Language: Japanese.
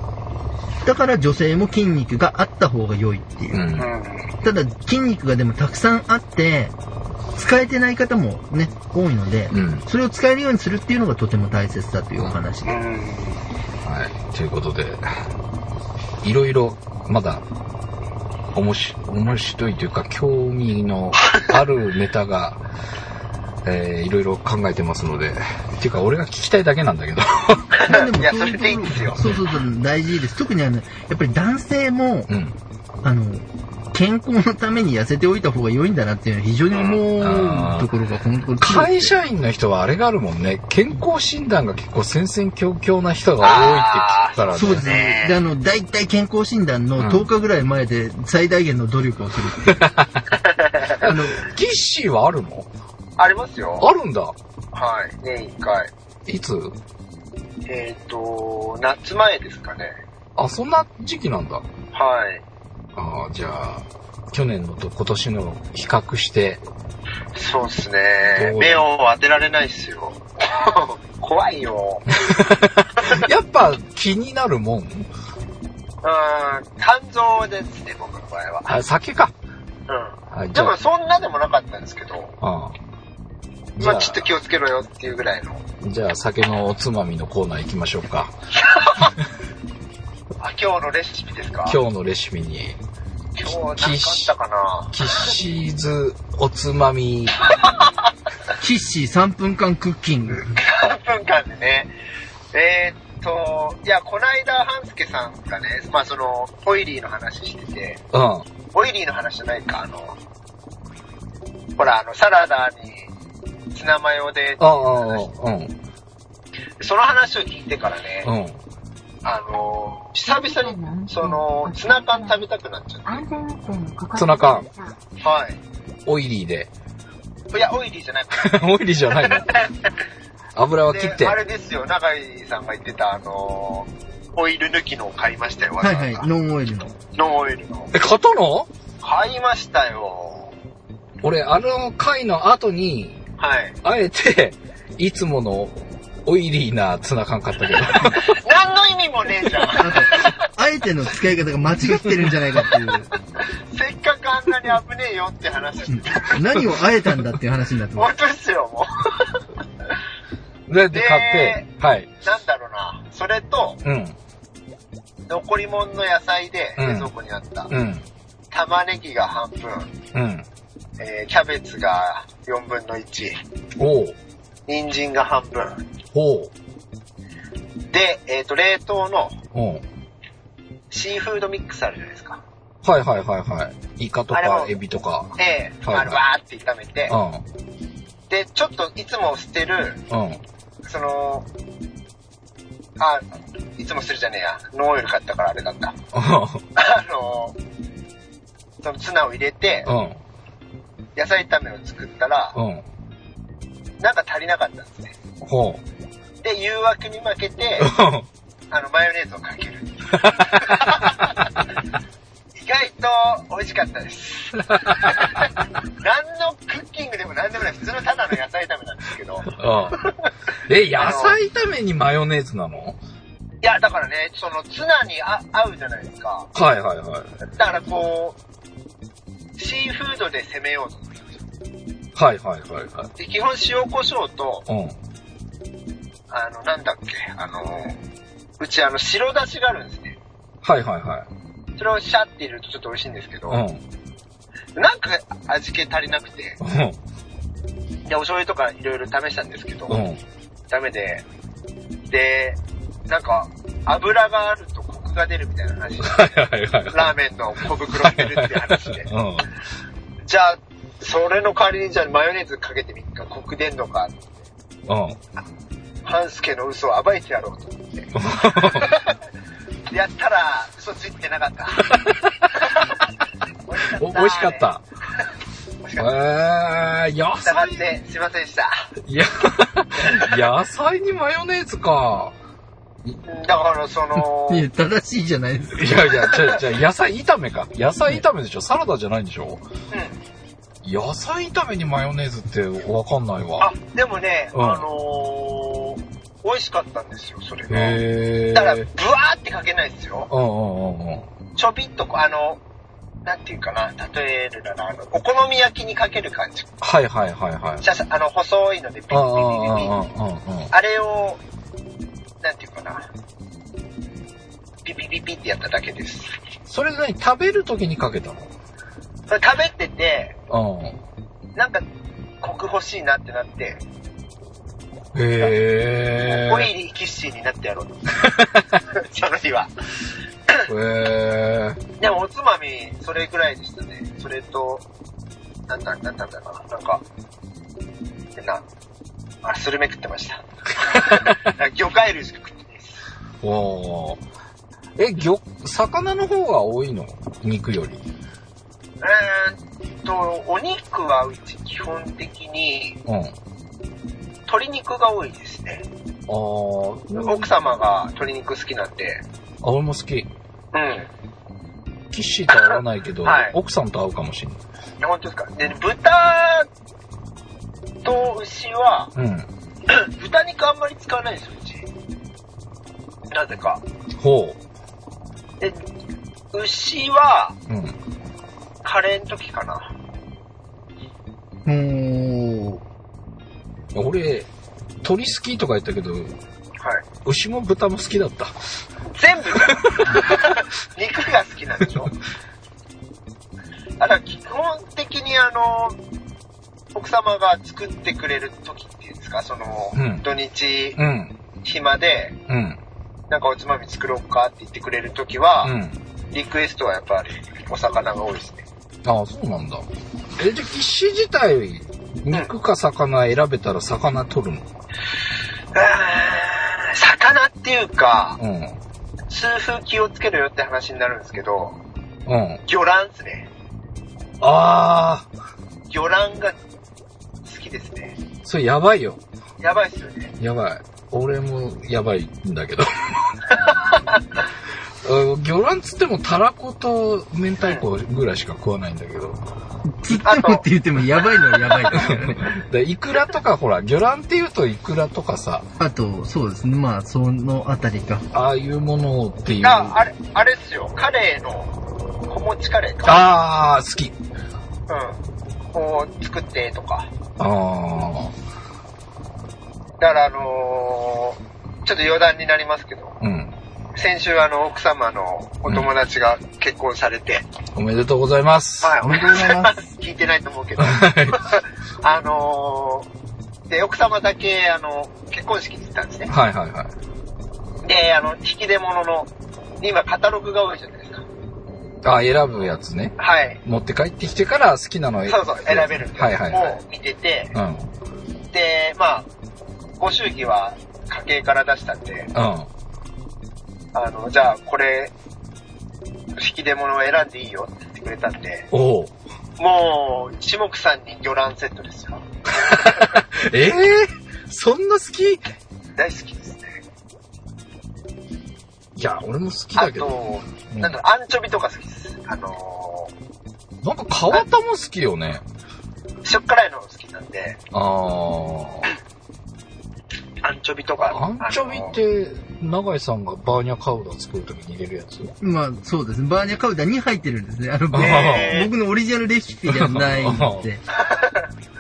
だから女性も筋肉があった方が良いっていう。ただ筋肉がでもたくさんあって、使えてない方もね、多いので、うん。それを使えるようにするっていうのがとても大切だというお話で。うん。はい。ということで、いろいろ、まだ、おもし、面白いというか、興味のあるネタが、えー、いろいろ考えてますので、っていうか、俺が聞きたいだけなんだけど。いやそういうそれでいいんですよそうそうそう、大事です。特にあの、やっぱり男性も、うん。あの、健康のために痩せておいた方が良いんだなっていうのは非常に思うところがこのところ会社員の人はあれがあるもんね。健康診断が結構戦々恐々な人が多いって聞くからね。そうですね。で、あの、大体健康診断のうん10日ぐらい前で最大限の努力をするっていう。あの、ギッシーはあるの？ありますよ。あるんだ。はい。年一回。いつ？えっ、と、夏前ですかね。あ、そんな時期なんだ。はい。ああ、じゃあ、去年のと今年の比較して、そうっすどねう？目を当てられないっすよ。怖いよ。やっぱ気になるもん。うーん、肝臓ですね、僕の場合は。あ、酒か。うん。でも、そんなでもなかったんですけど、ああまあちょっと気をつけろよっていうぐらいの。あ、じゃあ酒のおつまみのコーナー行きましょうか。あ、今日のレシピですか？今日のレシピに、今日なんかあったかな？キッシーズおつまみ、キッシー3分間クッキング。3分間でね。えーっと、いや、こないだ、半助さんがね、まあその、オイリーの話してて、うん。あオイリーの話じゃないか、あの、ほら、あの、サラダにツナマヨで、あ、うん、うん、その話を聞いてからね、うん。あの、久々に、その、ツナ缶食べたくなっちゃって。安全運転を心ツナ缶はい。オイリーで。いや、オイリーじゃない。オイリーじゃないの？油は切ってであ。れですよ、永井さんが言ってた、あのーオイル抜きのを買いましたよ、はいはい、ノンオイルの。ノンオイルの。え、買ったの？買いましたよ。俺、あの回の後に、はい。あえて、いつものオイリーなツナ缶買ったけど。何の意味もねえじゃん。あえての使い方が間違ってるんじゃないかっていう。せっかくあんなに危ねえよって話してた。何をあえたんだっていう話になってま本当ですよ、もで、で、買って、はい。う。なんだろうな。それと、うん、残り物の野菜で、うん冷蔵庫にあった、うん、玉ねぎが半分、うん。えーキャベツが4分の1、おう、人参が半分。おう、で、えっ、と、冷凍の。シーフードミックスあるじゃないですか。はいはいはいはい。イカとかエビとか。ええはいあの、バーって炒めて、うで、ちょっといつも捨てる、ん、うん。その、あ、いつもするじゃねえや。ノンオイル買ったからあれだった。あの、そのツナを入れて、うん、野菜炒めを作ったら、うん。なんか足りなかったんですね。ほで、誘惑に負けてう。、あの、マヨネーズをかける。意外と美味しかったです。何のクッキングでも何でもない、普通のただの野菜炒めなんですけど。うん。え、野菜炒めにマヨネーズなの？いや、だからね、そのツナにあ合うじゃないですか。はいはいはい。だからこう、シーフードで攻めようと思って。はいはいはいはい。で、基本塩コショウと、うん。あの、なんだっけ、あの、うちあの、白だしがあるんですね。はいはいはい。それをシャって入れるとちょっと美味しいんですけど、うん。なんか味気足りなくて、うん。で、お醤油とかいろいろ試したんですけど、うん。ダメで、で、なんか、油があるとコクが出るみたいな話。はいはいはい。ラーメンの小袋捨てるっていう話で。うん。じゃあ、それの代わりにじゃあマヨネーズかけてみっか、コク出んのか、うん。半助の嘘を暴いてやろうと思って。やったら、嘘ついてなかった。お美味しかっ。た。美味しかった。えー、野従菜すいませんでした。いや、野菜にマヨネーズか。だから、その、いや、正しいじゃないですか。いやいや、じゃあ、じゃあ野菜炒めか。野菜炒めでしょサラダじゃないんでしょうん。野菜炒めにマヨネーズってわかんないあわ。、でもね、うんあのー、美味しかったんですよ、それが。だから、ブワーってかけないですよ。うんうんうんうん。ちょびっとこう、あの、なんていうかな、例えるなら、あの、お好み焼きにかける感じ。はいはいはいはい。シャシャあの、細いのでピッピうんうんッピッピッピッうんうんうん。あれを、なんていうかな、ピピピピってやっただけです。それ何食べるときにかけたの？それ食べてて、うん。なんか、コク欲しいなってなって、へオイリーキッシーになってやろうと。その日は。ー。へー。でもおつまみ、それぐらいでしたね。それと、なんだ、なんだったかな。なんか、変な、あ、スルメ食ってました。魚介類しか食ってないです。おー。え、魚、魚の方が多いの？肉より。えーっと、お肉はうち基本的にうん。あ鶏肉が多いですね。ー。奥様が鶏肉好きなんで、あ、俺も好き。うん。キッシーとは合わないけど、はい奥さんと合うかもしれない。本当ですかで、豚と牛は、うん。豚肉あんまり使わないんですよ、うち。なぜか。ほで、牛は、う。うん。カレーの時かな。俺、鳥好きとか言ったけど、はい。牛も豚も好きだった。全部？肉が好きなんでしょ？あら基本的にあの、奥様が作ってくれる時っていうんですか、その、うん土日うん。暇で、うん。なんかおつまみ作ろうかって言ってくれる時は、うん。リクエストはやっぱりお魚が多いですね。ああ、そうなんだ。え、じゃあ、キッシー自体、肉か魚選べたら魚取るの？うーん魚っていうか、うん。痛風気をつけろよって話になるんですけど、うん。魚卵っすね。あ魚卵がきですね。それやばいよ。やばいっすよね。やばい。俺もやばいんだけど。うん魚卵つってもたらこと明太子ぐらいしか食わないんだけど。つってもって言ってもやばいのはやばいからね。でイクラとかほら、魚卵って言うとイクラとかさ、あと、そうですね。まあ、そのあたりか。ああいうものっていう。あ、あれ、あれっすよ。カレーの、小餅カレーか。あー好き。うん。こう、作ってとか。あだからあのーちょっと余談になりますけど、ーうん。先週あの、奥様のお友達が結婚されて、おめでとうございます。はい、おめでとうございます。聞いてないと思うけど、はい。あのーで、奥様だけ、あの、結婚式に行ったんですね。はいはいはい。で、あの、引き出物の、今カタログが多いじゃないですか。あ、選ぶやつね。はい。持って帰ってきてから好きなのをそうそう、選べるはいはいはいを。見てて、うん。で、まあ、ご祝儀は家計から出したんで、うん。あの、じゃあこれ、引き出物を選んでいいよって言ってくれたんで、おうもう、一目散に魚卵セットですよ。ええそんな好き？大好きですね。いや、俺も好きだあけど。と、うんなんだろう、アンチョビとか好きです。あのなんか川田も好きよね。ー、塩辛いの好きなんで、あアンチョビとか。あ。アンチョビって、長井さんがバーニャカウダ作るときに入れるやつ？まあ、そうですね。バーニャカウダに入ってるんですね。あの、僕へー僕のオリジナルレシピではないんで。